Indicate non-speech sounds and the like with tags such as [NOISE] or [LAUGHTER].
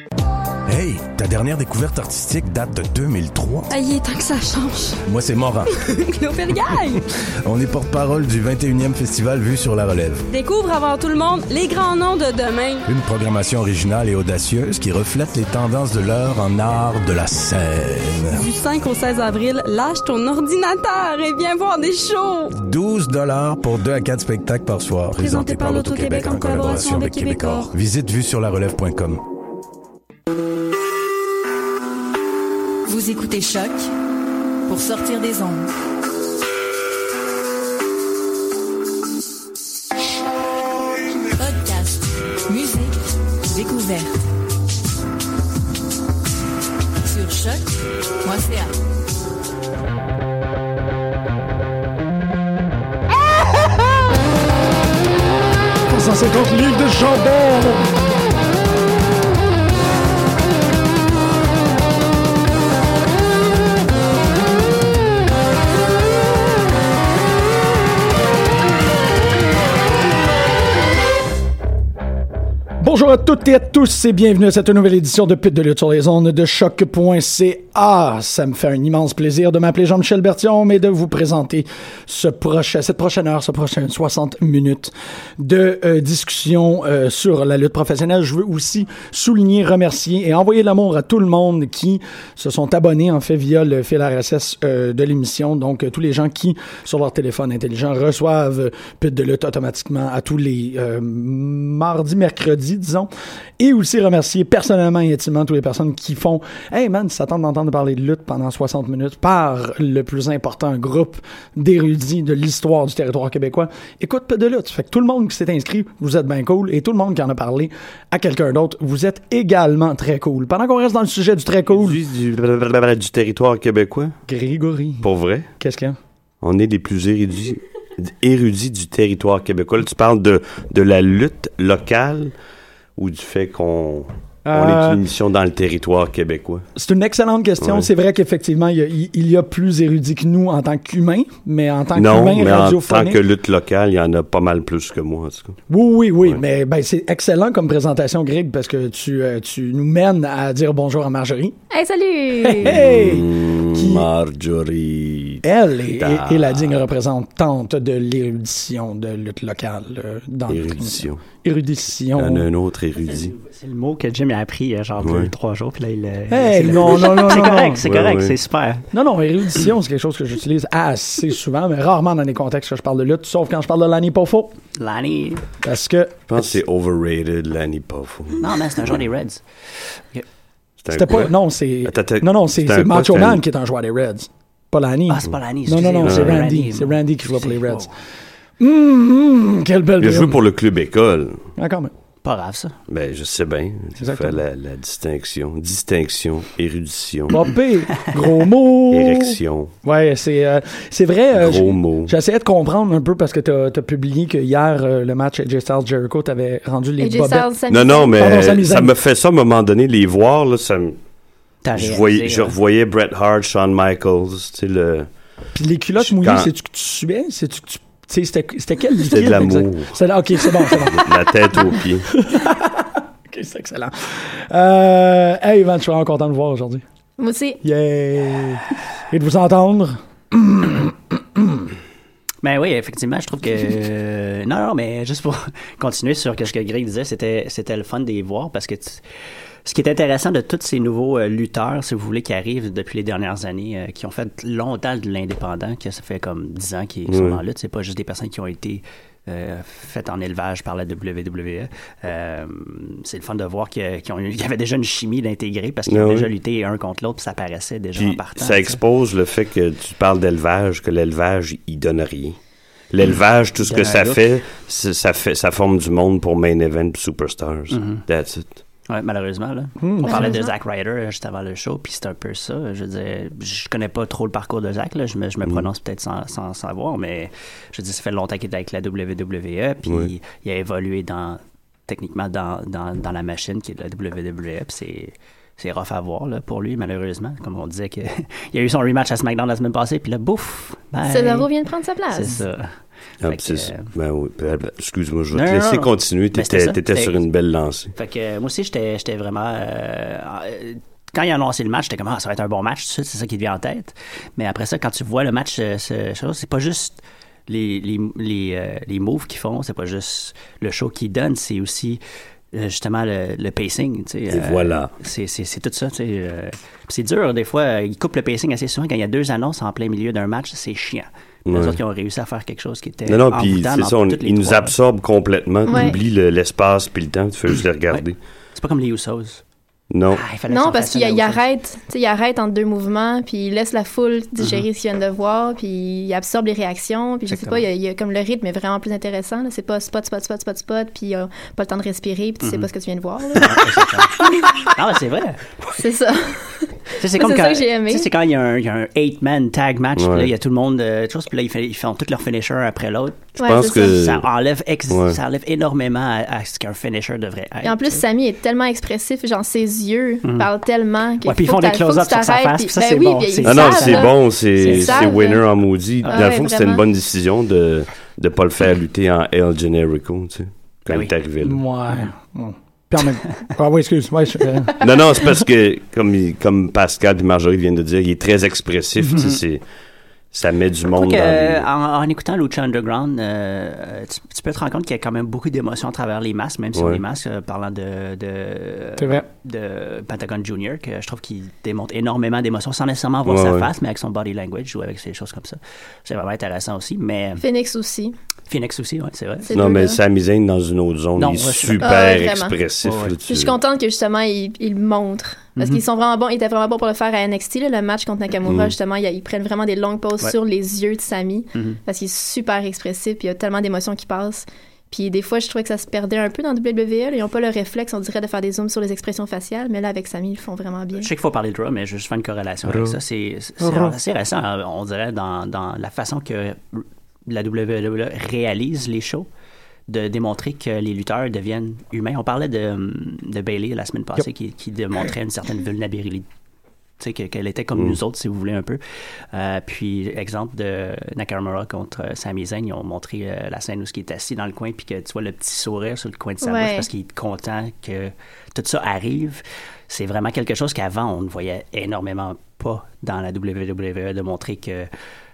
Hey, ta dernière découverte artistique date de 2003. Aïe, tant que ça change. [LAUGHS] Moi, c'est Morin. Clopérgaille! On est porte-parole du 21e festival Vue sur la Relève. Découvre avant tout le monde les grands noms de demain. Une programmation originale et audacieuse qui reflète les tendances de l'heure en art de la scène. Du 5 au 16 avril, lâche ton ordinateur et viens voir des shows. 12 dollars pour 2 à 4 spectacles par soir. Présenté par l'Auto-Québec en collaboration avec Québecor. Visite vue sur la relève.com. Vous écoutez Choc pour sortir des ondes. Podcast, musique, découverte. Sur choc.ca. Pour 150 livres de chandelle. Bonjour à toutes et à tous et bienvenue à cette nouvelle édition de Pit de lutte sur les ondes de choc.ca. Ça me fait un immense plaisir de m'appeler Jean-Michel Bertillon mais de vous présenter ce prochain, cette prochaine heure, ce prochain 60 minutes de euh, discussion euh, sur la lutte professionnelle. Je veux aussi souligner, remercier et envoyer de l'amour à tout le monde qui se sont abonnés en fait via le fil RSS euh, de l'émission. Donc tous les gens qui sur leur téléphone intelligent reçoivent Pit de lutte automatiquement à tous les euh, mardis, mercredis disons. Et aussi remercier personnellement et intimement toutes les personnes qui font Hey man, tu t'attends d'entendre parler de lutte pendant 60 minutes par le plus important groupe d'érudits de l'histoire du territoire québécois. Écoute peu de lutte. Fait que tout le monde qui s'est inscrit, vous êtes bien cool. Et tout le monde qui en a parlé à quelqu'un d'autre, vous êtes également très cool. Pendant qu'on reste dans le sujet du très cool, Du, du- blablabla du territoire québécois. Grégory, Pour vrai, qu'est-ce qu'il y a? on est les plus érudits, érudits du territoire québécois. Là, tu parles de, de la lutte locale ou du fait qu'on on Euh, est une émission dans le territoire québécois? C'est une excellente question. Ouais. C'est vrai qu'effectivement, il y, a- il- il y a plus érudit que nous en tant qu'humains, mais en tant Non, qu'humains mais en tant radiophoniques... que lutte locale, il y en a pas mal plus que moi, en tout cas. Oui, oui, oui, Ouais. mais ben, c'est excellent comme présentation, Greg, parce que tu, euh, tu nous mènes à dire bonjour à Marjorie. Hey, salut! Hey! Qui- Hmm, Marjorie. Elle est, Ah. est- est la digne représentante de l'érudition de lutte locale euh, dans notre Érudition. émission. Érudition. Il y en a un autre érudit. C'est le mot que Jim a appris il y a genre Ouais. deux, trois jours, puis là il euh, Hey, c'est le- non, non, non, [LAUGHS] C'est non, correct, c'est Ouais, correct, ouais. c'est super. Non, non, érudition, c'est quelque chose que j'utilise assez souvent, mais rarement dans les contextes que je parle de lutte, sauf quand je parle de l'année pas faux, Lanny. parce que Je pense que c'est overrated, Lanny Puff. Non, mais c'est un jour des Reds. C'est un c'était quoi? pas... Non, c'est... Attends, attends, Non, non, c'est c'est un c'est quoi, Macho c'est un- Man qui est un joueur des Reds, pas l'année. Ah, c'est pas Lanny. Non, non, non, excusez-moi. c'est Randy. C'est Randy qui joue pour les Reds. Hum, hum, quelle belle Il a joué brune. pour le club école. Ah, quand même. Pas grave, ça. Ben, je sais bien. Tu Exactement. fais la, la distinction. Distinction, érudition, Pas pire. Gros mot. érection, Ouais, c'est euh, c'est vrai. euh, gros j'ai- mot. J'essayais de comprendre un peu parce que t'as as publié que hier, euh, le match AJ Styles Jericho, t'avais rendu les AJ bobettes. Styles, samedi. Non, non, mais Pardon, Sami Zayn. ça me fait ça à un moment donné, les voir, là, ça me- T'as je, réalisé, voyais, je là. revoyais Bret Hart, Shawn Michaels, tu sais, le... Puis les culottes Je- mouillées, quand- c'est-tu que tu suais? C'est-tu que tu... tu sais, C'était c'était quel liquide? de l'amour. exact- C'est- OK, c'est bon, [LAUGHS] c'est bon. la tête [LAUGHS] aux pieds. OK, c'est excellent. Euh, hey, Van, je suis vraiment content de vous voir aujourd'hui. Moi aussi. Yeah! Et de vous entendre. Ben oui, effectivement, je trouve que. [LAUGHS] euh, non, non, mais juste pour [LAUGHS] continuer sur ce que Greg disait, c'était, c'était le fun de les voir parce que tu- ce qui est intéressant de tous ces nouveaux euh, lutteurs, si vous voulez, qui arrivent depuis les dernières années, euh, qui ont fait longtemps de l'indépendant, que ça fait comme 10 ans qu'ils sont Ouais. en lutte, c'est pas juste des personnes qui ont été. euh, faites en élevage par la WWE. Euh, c'est le fun de voir que- qu'ils ont eu- qu'il y avait déjà une chimie d'intégrer parce qu'ils ont Ouais. déjà lutté un contre l'autre, puis ça paraissait déjà en Ben Puis partant. ça tu sais. expose le fait que tu parles d'élevage, que l'élevage, il donne rien. L'élevage, tout ce Donne que un ça look. fait, c'est- ça fait, ça forme du monde pour main event puis superstars. That's it. Ouais, malheureusement. Là. Hmm, On parlait de Zack Ryder euh, juste avant le show, puis c'est un peu ça. Je veux dire, je connais pas trop le parcours de Zack, là. Je me, je Hmm. me prononce peut-être sans, sans savoir, mais je dis ça fait longtemps qu'il est avec la WWE, puis Oui. il a évolué dans, techniquement dans, dans, dans la machine qui est la WWE, puis c'est. C'est rough à voir là, pour lui, malheureusement. Comme on disait, que, [LAUGHS] il a eu son rematch à SmackDown la semaine passée, puis là, bouf! bye. Cesaro vient de prendre sa place. C'est ça. Ah, Fait puis c'est que, ça. euh, Ben oui. Ben, ben, Excuse-moi, je vais Non, te non, laisser non. continuer. Mais c'était T'étais ça. t'étais sur C'était- une belle lancée. Fait que euh, moi aussi, j'étais j'étais vraiment. euh, euh, quand il a annoncé le match, j'étais comme, ah, ça va être un bon match, tout de suite, c'est ça qui devient en tête. Mais après ça, quand tu vois le match, euh, ce- chose, c'est pas juste les, les, les, euh, les moves qu'ils font, c'est pas juste le show qu'ils donnent, c'est aussi euh, justement le, le pacing. tu sais, euh, Et voilà. C'est c'est- c'est tout ça. tu sais, euh. Puis c'est dur, des fois, euh, ils coupent le pacing assez souvent. Quand il y a deux annonces en plein milieu d'un match, c'est chiant. Les Ouais. autres qui ont réussi à faire quelque chose qui était. Non, non, puis envoûtant c'est dans ça, on- toutes les il nous trois, là. absorbe complètement. Ouais. T'oublies le- l'espace puis le temps, tu fais juste les regarder. C'est pas comme les Usos. Non. Ah, il fallait que Non, ça parce fasse qu'il ça, les il Usos. arrête, tu sais, il arrête entre deux mouvements, puis il laisse la foule Mhm. digérer ce qu'il vient de voir, puis il absorbe les réactions, puis je sais Exactement. pas, il y a, il y a comme le rythme est vraiment plus intéressant. là. C'est pas spot, spot, spot, spot, spot, puis euh, pas le temps de respirer, puis tu Mhm. sais pas ce que tu viens de voir. [LAUGHS] là. Ah, ben, c'est vrai. c'est ça. Tu sais, C'est Moi, comme c'est quand, ça que j'ai aimé. tu sais, c'est quand il y a un, il y a un eight-man tag match, puis Ouais. là, il y a tout le monde, euh, chose, puis là, ils, fait- ils font tous leurs finishers après l'autre. Je pense que- Ça enlève, ex- Ouais. ça enlève énormément à, à ce qu'un finisher devrait être. Et en plus, Samy est tellement expressif, genre ses yeux parlent tellement que Mhm. Ouais, puis ils faut font que des t'a- faut que close-ups tu sur sa t'arrêtes, face, puis- puis ça, ben c'est oui, bon, puis c'est- hein. ils Ah non, savent, hein. c'est là. bon, c'est Ils c'est savent, winner là. en maudit. Ah Dans le ouais, fond, c'était une vraiment. bonne décision de ne pas le faire lutter en El Generico, tu sais, quand Ben il oui. est arrivé. là. Ouais. Mm. Puis en [LAUGHS] même- Ah oui, excuse. Ouais, je- euh, Non, non, c'est parce que, comme, il- comme Pascal et Marjorie viennent de dire, il est très expressif, tu sais, c'est- ça met du Mhm. Je monde trouve que, dans euh, les- en, en écoutant Lucha Underground, euh, tu, tu peux te rendre compte qu'il y a quand même beaucoup d'émotions à travers les masques, même si on Ouais. les masques, euh, parlant de, de, C'est vrai. de Pentagon Junior, que je trouve qu'il démontre énormément d'émotions sans nécessairement voir Ouais, sa ouais. face, mais avec son body language ou avec ces choses comme ça. C'est vraiment intéressant aussi, mais Phoenix aussi. Phoenix aussi, ouais, c'est vrai. ces Non, mais deux-là. Sami Zayn dans une autre zone, Non, il est ouais, je- super Ah ouais, vraiment. expressif. Ouais, ouais. là, Puis tu- Je suis contente que justement ils, ils le montrent parce Mhm. qu'ils sont vraiment bons. Ils étaient vraiment bons pour le faire à NXT là, le match contre Nakamura justement. Ils, ils prennent vraiment des longues pauses Ouais. sur les yeux de Sami Mhm. parce qu'il est super expressif. Puis il y a tellement d'émotions qui passent. Puis des fois je trouvais que ça se perdait un peu dans WWE. là. Ils n'ont pas le réflexe on dirait de faire des zooms sur les expressions faciales, mais là avec Sami ils le font vraiment bien. Je sais qu'il faut parler de Raw, mais je vais juste faire une corrélation avec ça. C'est c'est- c'est assez récent, hein, on dirait, dans, dans la façon que la WWE réalise les shows, de démontrer que les lutteurs deviennent humains. On parlait de, de Bailey la semaine passée qui, qui démontrait une certaine vulnérabilité. Tu sais, que- qu'elle était Mm. comme nous autres, si vous voulez, un peu. Euh, puis, exemple de Nakamura contre euh, Sami Zayn, ils ont montré euh, la scène où il est assis dans le coin, puis que tu vois le petit sourire sur le coin de sa Ouais. bouche parce qu'il est content que tout ça arrive. C'est vraiment quelque chose qu'avant, on ne voyait énormément pas dans la WWE, de montrer que